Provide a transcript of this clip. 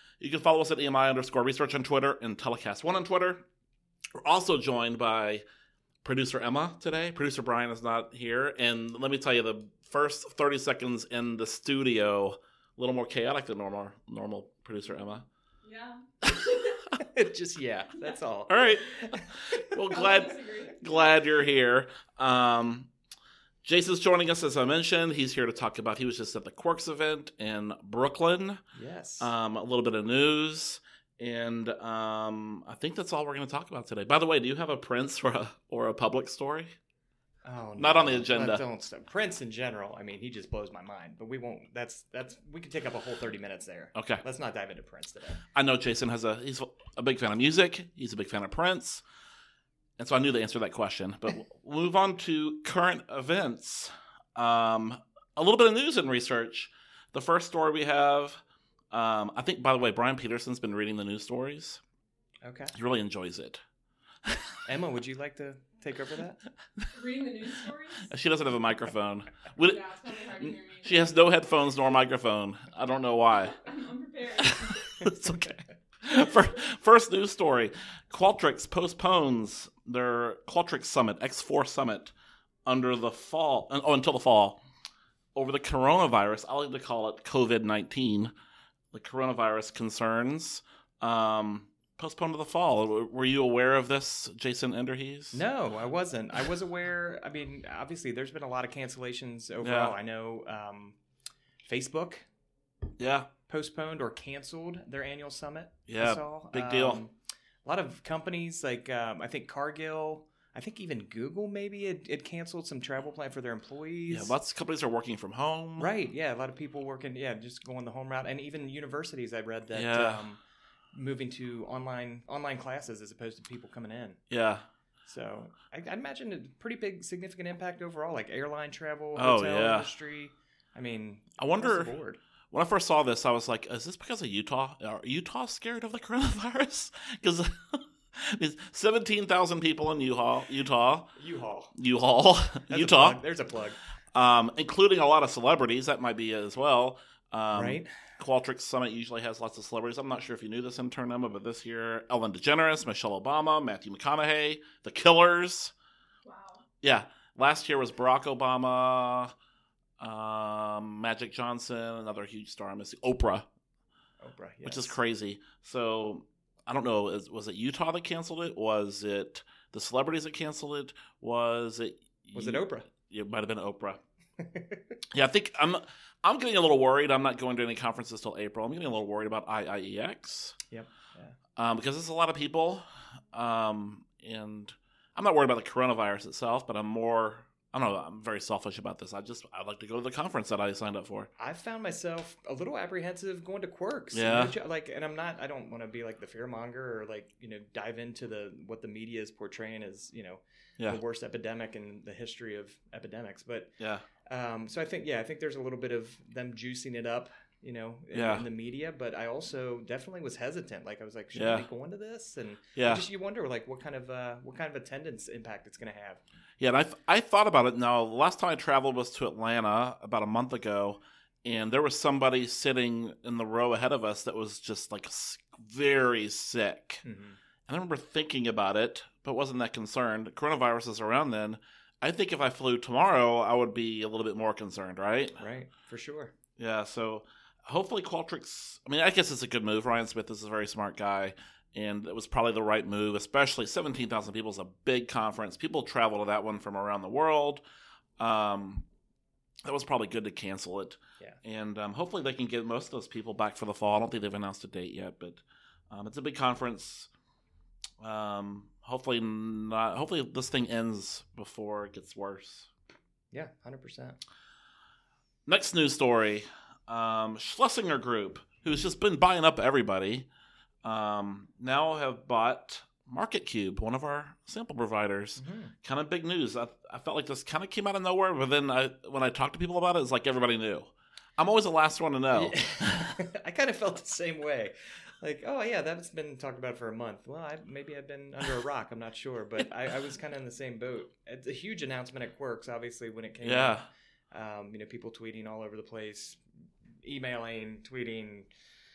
You can follow us at EMI underscore research on Twitter and Telecast1 on Twitter. We're also joined by producer Emma today. Producer Brian is not here. And let me tell you, the first 30 seconds in the studio, a little more chaotic than normal, normal producer Emma. Yeah. Just yeah, that's all. uh, All right. Well, glad glad you're here. Um, Jason's joining us, as I mentioned. He's here to talk about, he was just at the Quirks event in Brooklyn. yes. um, a little bit of news, and um, I think that's all we're going to talk about today. By the way, do you have a Prince or a, or a public story? oh, not on the no, agenda. Don't stop. Prince in general. I mean, he just blows my mind. But we won't. That's that's. We could take up a whole thirty minutes there. Okay, Let's not dive into Prince today. I know Jason has a he's a big fan of music. He's a big fan of Prince, and so I knew the answer to that question. But we'll move on to current events. Um, a little bit of news and research. The first story we have. Um, I think, by the way, Brian Peterson's been reading the news stories. Okay. He really enjoys it. Emma, would you like to take over that? Reading the news stories? She doesn't have a microphone. Yeah, Would, it's probably hard to hear me. She has no headphones nor microphone. I don't know why. I'm unprepared. it's okay. Fir- First news story Qualtrics postpones their Qualtrics Summit, X4 Summit, under the fall, oh, until the fall, over the coronavirus. I like to call it COVID 19, the coronavirus concerns. Um, postponed to the fall. W- Were you aware of this, Jason Enderhees? No, I wasn't. I was aware. I mean, obviously, there's been a lot of cancellations overall. Yeah. I know um, Facebook Yeah. postponed or canceled their annual summit. I Yeah. saw. big deal. Um, A lot of companies, like um, I think Cargill, I think even Google, maybe it, it canceled some travel plan for their employees. Yeah. Lots of companies are working from home. right. Yeah, a lot of people working. Yeah, just going the home route, and even universities. I read that. Yeah. Um, moving to online online classes as opposed to people coming in Yeah. so I, I'd imagine a pretty big, significant impact overall, like airline travel, Oh, hotel yeah. industry. I mean, I across wonder. the board. when I first saw this, I was like, "Is this because of Utah? Are Utah scared of the coronavirus?" Because seventeen thousand people in Utah, Utah, U-Haul, U-Haul, That's a Utah, plug. There's a plug, um, including a lot of celebrities. That might be as well. Um, right? Qualtrics Summit usually has lots of celebrities. I'm not sure if you knew this intern Emma, but this year, Ellen DeGeneres, Michelle Obama, Matthew McConaughey, The Killers. Wow. Yeah, last year was Barack Obama, um, Magic Johnson, another huge star. Miss Oprah. Oprah, which yes. is crazy. So I don't know. Is, was it Utah that canceled it? Was it the celebrities that canceled it? Was it? Was it Oprah? It might have been Oprah. yeah, I think I'm. I'm getting a little worried. I'm not going to any conferences till April. I'm getting a little worried about IIEX. Yep, Um, because it's a lot of people, um, and I'm not worried about the coronavirus itself, but I'm more. I don't know. I'm very selfish about this. I just I'd like to go to the conference that I signed up for. I found myself a little apprehensive going to Quirks. Yeah. You know, Like, and I'm not. I don't want to be like the fear monger or like you know dive into the what the media is portraying as you know Yeah. the worst epidemic in the history of epidemics, but Yeah, Um, so I think, yeah, I think there's a little bit of them juicing it up, you know, in, Yeah. in the media. But I also definitely was hesitant. Like I was like, should Yeah. I be going to this? And yeah. just you wonder, like, what kind of uh, what kind of attendance impact it's going to have. Yeah, and I, I thought about it. Now, the last time I traveled was to Atlanta about a month ago, and there was somebody sitting in the row ahead of us that was just like s- very sick. And I remember thinking about it, but wasn't that concerned. Coronavirus is around then. I think if I flew tomorrow, I would be a little bit more concerned, right? Right, for sure. Yeah, so hopefully Qualtrics. I mean, I guess it's a good move. Ryan Smith is a very smart guy, and it was probably the right move, especially 17,000 people is a big conference. People travel to that one from around the world. Um, that was probably good to cancel it. Yeah. And um, hopefully they can get most of those people back for the fall. I don't think they've announced a date yet, but um, it's a big conference. Um, Hopefully not. Hopefully this thing ends before it gets worse. Yeah, hundred percent. Next news story: um, Schlesinger Group, who's just been buying up everybody, um, now have bought Market Cube, one of our sample providers. Mm-hmm. Kind of big news. I, I felt like this kind of came out of nowhere, but then I, when I talked to people about it, it's like everybody knew. I'm always the last one to know. I kind of felt the same way. Like, oh yeah, that's been talked about for a month. Well, I, maybe I've been under a rock. I'm not sure, but I, I was kind of in the same boat. It's a huge announcement at Quirks, obviously, when it came. yeah. out. Um, you know, people tweeting all over the place, emailing, tweeting,